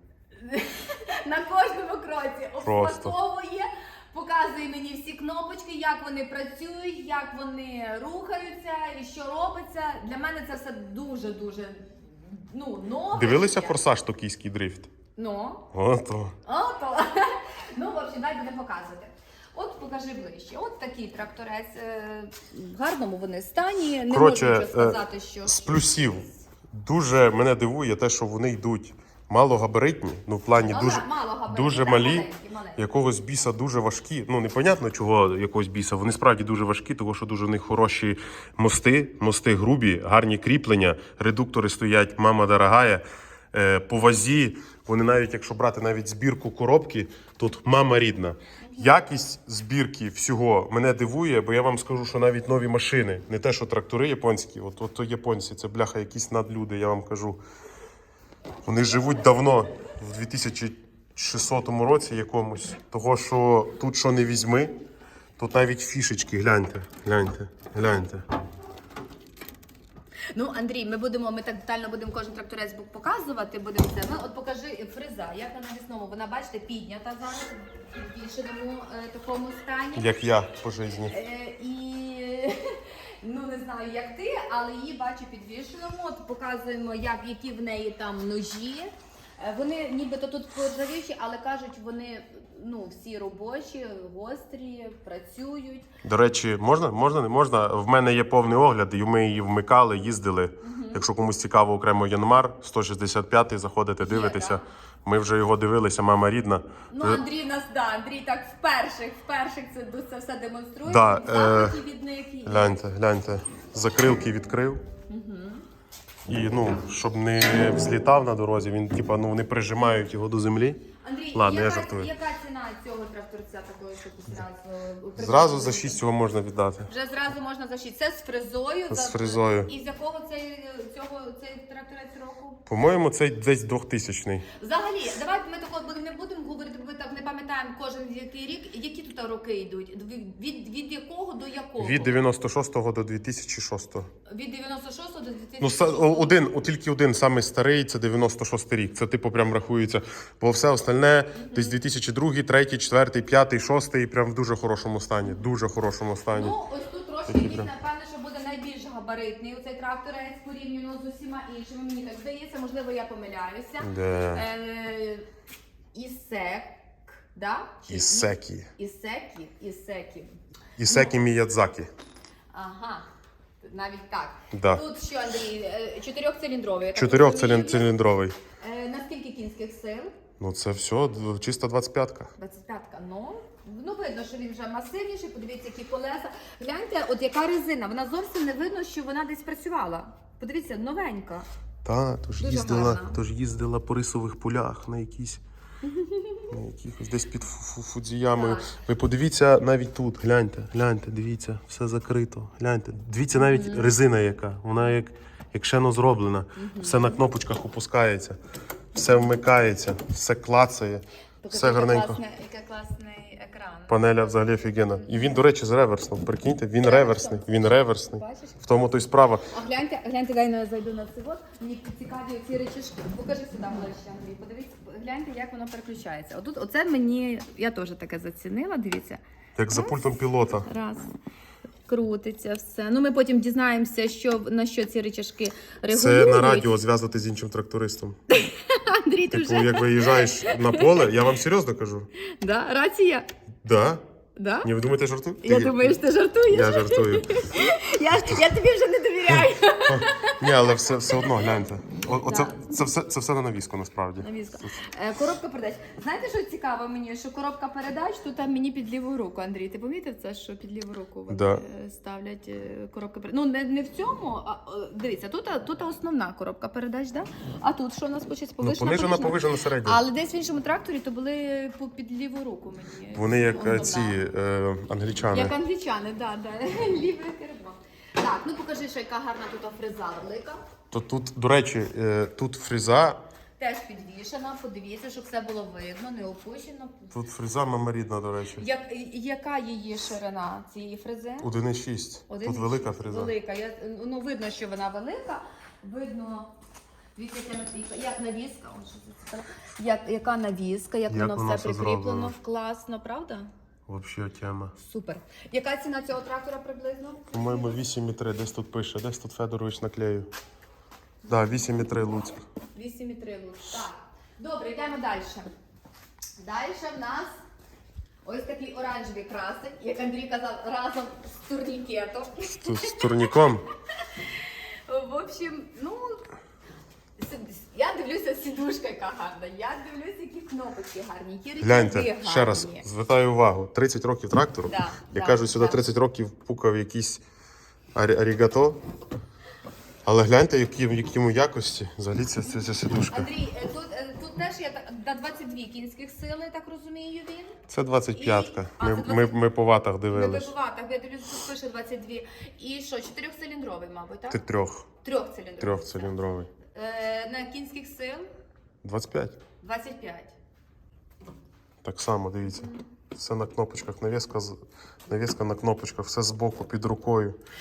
На кожному кроці Просто. обслуговує, показує мені всі кнопочки, як вони працюють, як вони рухаються і що робиться. Для мене це все дуже дуже ну нове. Дивилися форсаж токійський дрифт? Ну. Ото. Ото. Ну, в общем, дай будемо показувати. От покажи ближче. От такий тракторець. е, В гарному вони стані. Не Коротше, можу нічого е, сказати, що З плюсів дуже мене дивує те, що вони йдуть малогабаритні, ну в плані Ну, дуже, дуже так, малі, маленькі, маленькі. якогось біса дуже важкі. Ну непонятно чого якогось біса. Вони справді дуже важкі, тому що дуже в них хороші мости, мости грубі, гарні кріплення, редуктори стоять, мама дорогая. Е, по вазі, вони навіть, якщо брати навіть збірку коробки, тут мама рідна. Якість збірки всього мене дивує, бо я вам скажу, що навіть нові машини, не те, що трактори японські, от, от то японці, це бляха якісь надлюди, я вам кажу. Вони живуть давно, в 2600 році якомусь. Того, що тут що не візьми, тут навіть фішечки, гляньте, гляньте, гляньте. Ну, Андрій, ми будемо, ми так детально будемо кожен тракторець показувати. Будемо це. Ну, от покажи фреза, як на навісному. Вона, бачите, піднята зараз в підвішеному е, такому стані. Як я по житті. Е, і ну не знаю, як ти, але її бачу підвішеному. От показуємо, як які в неї там ножі. Е, Вони нібито тут поржавіші, але кажуть, вони ну всі робочі, гострі, працюють. До речі, можна? Можна, не можна? В мене є повний огляд, і ми її вмикали, їздили. Якщо комусь цікаво окремо Янмар, 165-й, заходите, дивитеся. так. Ми вже його дивилися, мама рідна. Ну, Е, Андрій нас да, Андрій так вперше, вперше це, це все демонструє. Да, е, від них і- Гляньте, гляньте. Закрилки відкрив. І ну, щоб не взлітав на дорозі, він типа ну не прижимають його до землі. Андрій, Ладно, я яка, жартую. яка ціна цього тракторця такої, щоб зразу Зразу за 6 його можна віддати. Вже зразу можна за 6. Це з фрезою. З за- фрезою. І з якого цей, цього, цей тракторець року? По-моєму, це десь 2000-й. Взагалі, давайте ми такого будемо- не будемо говорити, бо ви так не пам'ятаємо кожен який рік. Які тут роки йдуть? Від, від, від якого до якого? Від 96 до 2006. Від 96 до 2006. Ну, са- о- один, о, тільки один самий старий це 96 рік. Це типу прям рахується. Бо все остальне десь 2002, 3, 4, 5, 6 прям в дуже хорошому стані. Дуже хорошому стані. Ну, ось тут трошки Такі прям. напевно, що буде найбільш габаритний оцей тракторець порівняно з усіма іншими. Мені так здається, можливо, я помиляюся. Де? Е, Ісек, да? Чи Ісекі. Ісекі, Ісекі. Ісекі Міядзакі. Ага, навіть так. Да. Тут що, Андрій, е, чотирьохциліндровий. я так Чотирьохцилін- розумію. циліндровий. Е, На скільки кінських сил? Ну це все чисто 25-ка. 25-ка. Ну, ну видно, що він вже масивніший. Подивіться, які колеса. Гляньте, от яка резина. Вона зовсім не видно, що вона десь працювала. Подивіться, новенька. Та, то ж Дуже їздила, то ж їздила по рисових полях на якісь. На якихось десь під Фу- Фу- Фудзіямою. Так. Ви подивіться навіть тут, гляньте, гляньте, дивіться, все закрито. Гляньте. Дивіться навіть резина яка. Вона як, як шено зроблена. Все на кнопочках опускається, все вмикається, все клацає, все гарненько. Який класний екран. Панеля взагалі офігенна. І він, до речі, з реверсом. Прикиньте, він реверсний. Він реверсний. Бачиш? В тому то й справа. А гляньте, гляньте, дай я зайду на цей от. Мені цікаві ці речашки. Покажи сюди ближче, Андрій. Подивіться, гляньте, як воно переключається. Отут, оце мені, я теж таке зацінила, дивіться. Як за пультом пілота. Раз. Крутиться все. Ну ми потім дізнаємося, що на що ці речашки регулюють. Це на радіо зв'язати з іншим трактористом. Андрій, ти Типу, вже як виїжджаєш на поле, я вам серйозно кажу. да? рація? Да? Да? Ні, ви думаєте, жартую? Я думаю, що ти жартуєш. Я жартую. Я, я тобі вже не. Ні, але все, все одно гляньте. О, оце, це, все, це все на навіску насправді. Навіска. Е, Коробка передач. Знаєте, що цікаво мені? Що коробка передач тут там мені під ліву руку. Андрій, ти помітив це, що під ліву руку вони Да. е, ставлять е, коробки передач? Ну не, не в цьому, а е, дивіться, тут, тут основна коробка передач, да? А тут що у нас почать Ну, повишена? понижена, понижена? повижена середня. Але десь в іншому тракторі то були по- під ліву руку мені. Вони як е, Основна. ці е, англічани. Як англічани, да, да. ліве кермо. Так, ну покажи, що яка гарна тут фреза велика. То тут, до речі, е, тут фріза, Теж підвішена, подивіться, щоб все було видно, не опущено. тут фріза меморідна, до речі. Як, яка її ширина цієї фрези? 1,6. Один Тут велика фріза. Велика. Я, ну, видно, що вона велика. Видно, дивіться, як навіска. О, що це? Як, яка навіска, як, Як воно воно все все прикріплено, зроблено. класно, правда? Взагалі тема. Супер. Яка ціна цього трактора приблизно? По-моєму, 8,3, десь тут пише, десь тут Федорович наклеїв. Так, да, 8,3 Луцьк. 8,3 луч. Так. Добре, йдемо далі. Далі в нас ось такий оранжевий красень, як Андрій казав, разом з турнікетом. Тут з турніком. В общем, ну. Я дивлюся, сідушка яка гарна. Я дивлюся, які кнопочки гарні, які речі Гляньте, гарні. ще раз звертаю увагу. 30 років трактору. Да, Я да, кажу, сюди да. 30 років пукав якийсь арі- арігато. Але гляньте, які, якому якості взагалі ця, ця, ця сидушка. Андрій, е, тут, е, тут теж є на 22 кінських сили, так розумію він. Це 25-ка. І- Ми, це ми, 20. ми по ватах Не дивились. вибивати, я дивлюся, тут пише 22. І що, чотирьохциліндровий, мабуть, так? Ти трьох. Трьохциліндровий. Трьохциліндровий. Е, на кінських сил 25. 25. Так само, дивіться. Все на кнопочках. Навіска, з- навіска на кнопочках, все збоку, під рукою.